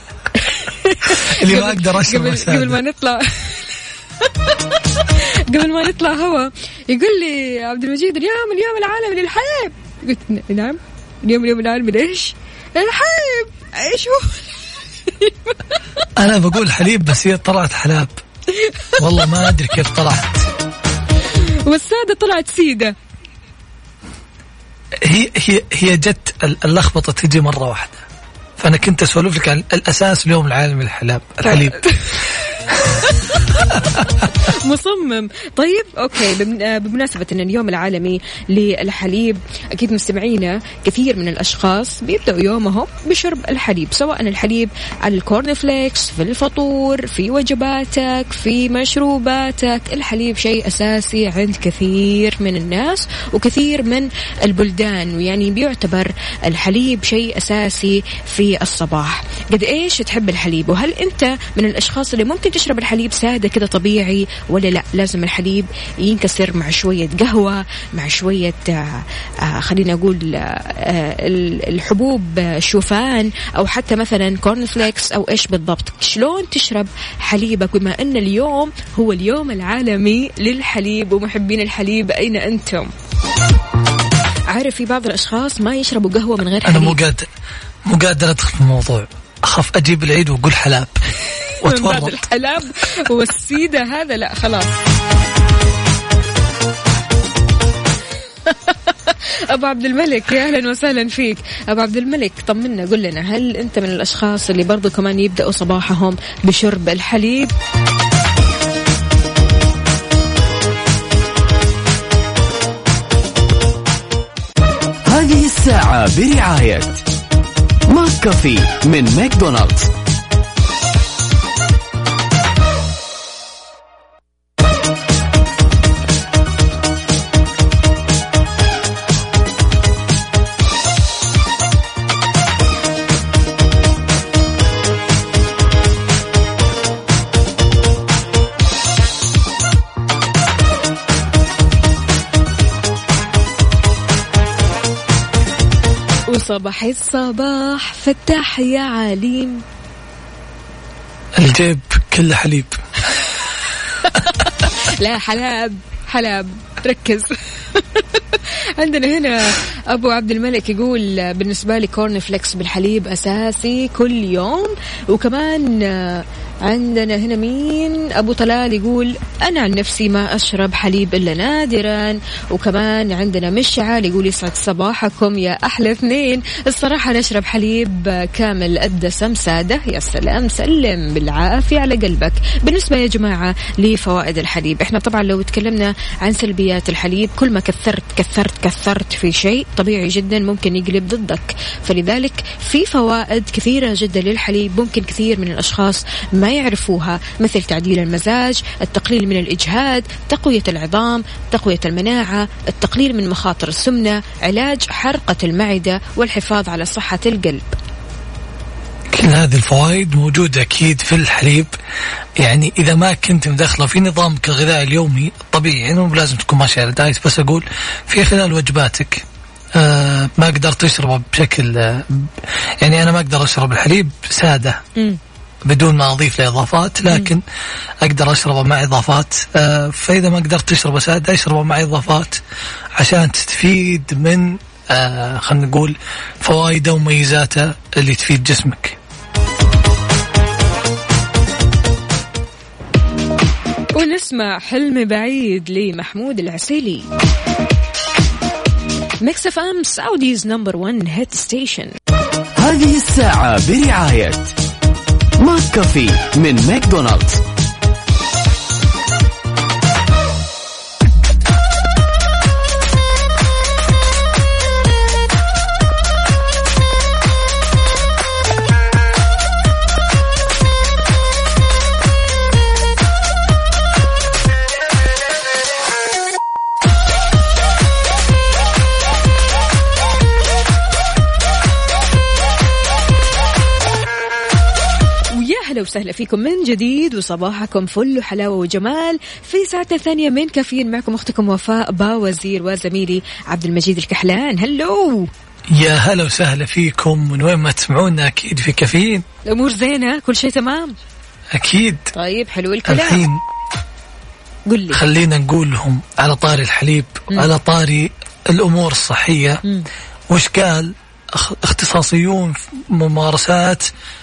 اللي ما أقدر أشرب قبل, قبل ما نطلع. قبل ما نطلع هوا يقول لي عبد المجيد اليوم اليوم العالمي للحليب قلت نعم. اليوم اليوم العالمي ليش؟ الحليب إيش هو؟ أنا بقول حليب بس هي طلعت حلاب. والله ما أدري كيف طلعت. والسادة طلعت سيدة. هي هي هي جت ال- اللخبطة تجي مرة واحدة. فأنا كنت أسولف لك عن الأساس اليوم العالمي للحلاب الحليب. مصمم. طيب أوكي آه، بمناسبة إن اليوم العالمي للحليب أكيد مستمعينا كثير من الأشخاص بيبدأوا يومهم بشرب الحليب سواء الحليب على الكورن فليكس في الفطور في وجباتك في مشروباتك. الحليب شيء أساسي عند كثير من الناس وكثير من البلدان ويعني بيعتبر الحليب شيء أساسي في الصباح. قد إيش تحب الحليب؟ وهل أنت من الأشخاص اللي ممكن تشرب الحليب سادة كده طبيعي ولا لا؟ لازم الحليب ينكسر مع شوية قهوة مع شوية آه آه خلينا أقول آه ال- الحبوب شوفان أو حتى مثلا كورن فليكس أو إيش بالضبط. شلون تشرب حليبك؟ بما إن اليوم هو اليوم العالمي للحليب ومحبين الحليب أين أنتم؟ عارف في بعض الأشخاص ما يشربوا قهوة من غير أنا حليب. مو قادر مو قادر أدخل في الموضوع. أخاف أجيب العيد وأقول حلاب. من بعد الحلاب والسيدة هذا. لا خلاص. أبو عبد الملك يا أهلا وسهلا فيك. أبو عبد الملك طمنا قل لنا هل أنت من الأشخاص اللي برضو كمان يبدأوا صباحهم بشرب الحليب؟ هذه الساعة برعاية ماك كافي من ماكدونالدز. وصباح الصباح فتح يا عليم الجيب كله حليب. لا حلاب حلاب ركز. عندنا هنا أبو عبد الملك يقول بالنسبة لي كورن فليكس بالحليب أساسي كل يوم وكمان عندنا هنا مين؟ أبو طلال يقول أنا عن نفسي ما أشرب حليب إلا نادرا. وكمان عندنا مشعل يقول يسعد صباحكم يا أحلى اثنين. الصراحة نشرب حليب كامل الدسم سادة. يا سلام سلم بالعافية على قلبك. بالنسبة يا جماعة لفوائد الحليب إحنا طبعا لو تكلمنا عن سلبيات الحليب كل ما كثرت كثرت كثرت في شيء طبيعي جدا ممكن يقلب ضدك. فلذلك في فوائد كثيرة جدا للحليب ممكن كثير من الأشخاص ما يعرفوها مثل تعديل المزاج التقليل من الإجهاد تقوية العظام تقوية المناعة التقليل من مخاطر السمنة علاج حرقة المعدة والحفاظ على صحة القلب. كل هذه الفوائد موجودة أكيد في الحليب. يعني إذا ما كنت مدخلة في نظامك الغذائي اليومي الطبيعي يعني مو لازم تكون ماشي على دايت بس أقول في خلال وجباتك آه ما قدرت تشربه بشكل آه يعني أنا ما أقدر أشرب الحليب سادة. مم. بدون ما أضيف له إضافات لكن أقدر أشربه مع إضافات. آه فإذا ما قدرت تشربه سادة أشربه مع إضافات عشان تستفيد من آه خلينا نقول فوائده ومميزاته اللي تفيد جسمك. ونسمع حلم بعيد لمحمود العسيلي. ميكس اف ام سعوديز نمبر 1 هيت ستيشن هذه الساعة برعاية ماك كافي من ماكدونالدز. ويا هلا وسهلا فيكم من جديد وصباحكم فل وحلاوة وجمال. في ساعتنا الثانية من كافيين معكم أختكم وفاء باوزير وزميلي عبد المجيد الكحلان. هلو! يا هلا وسهلا فيكم. من وين ما تسمعونا أكيد في كافيين. الأمور زينة؟ كل شيء تمام؟ أكيد. طيب حلو الكلام. الحين قل لي. خلينا نقول لهم على طاري الحليب على طاري الأمور الصحية. مم. وش قال اختصاصيون ممارسات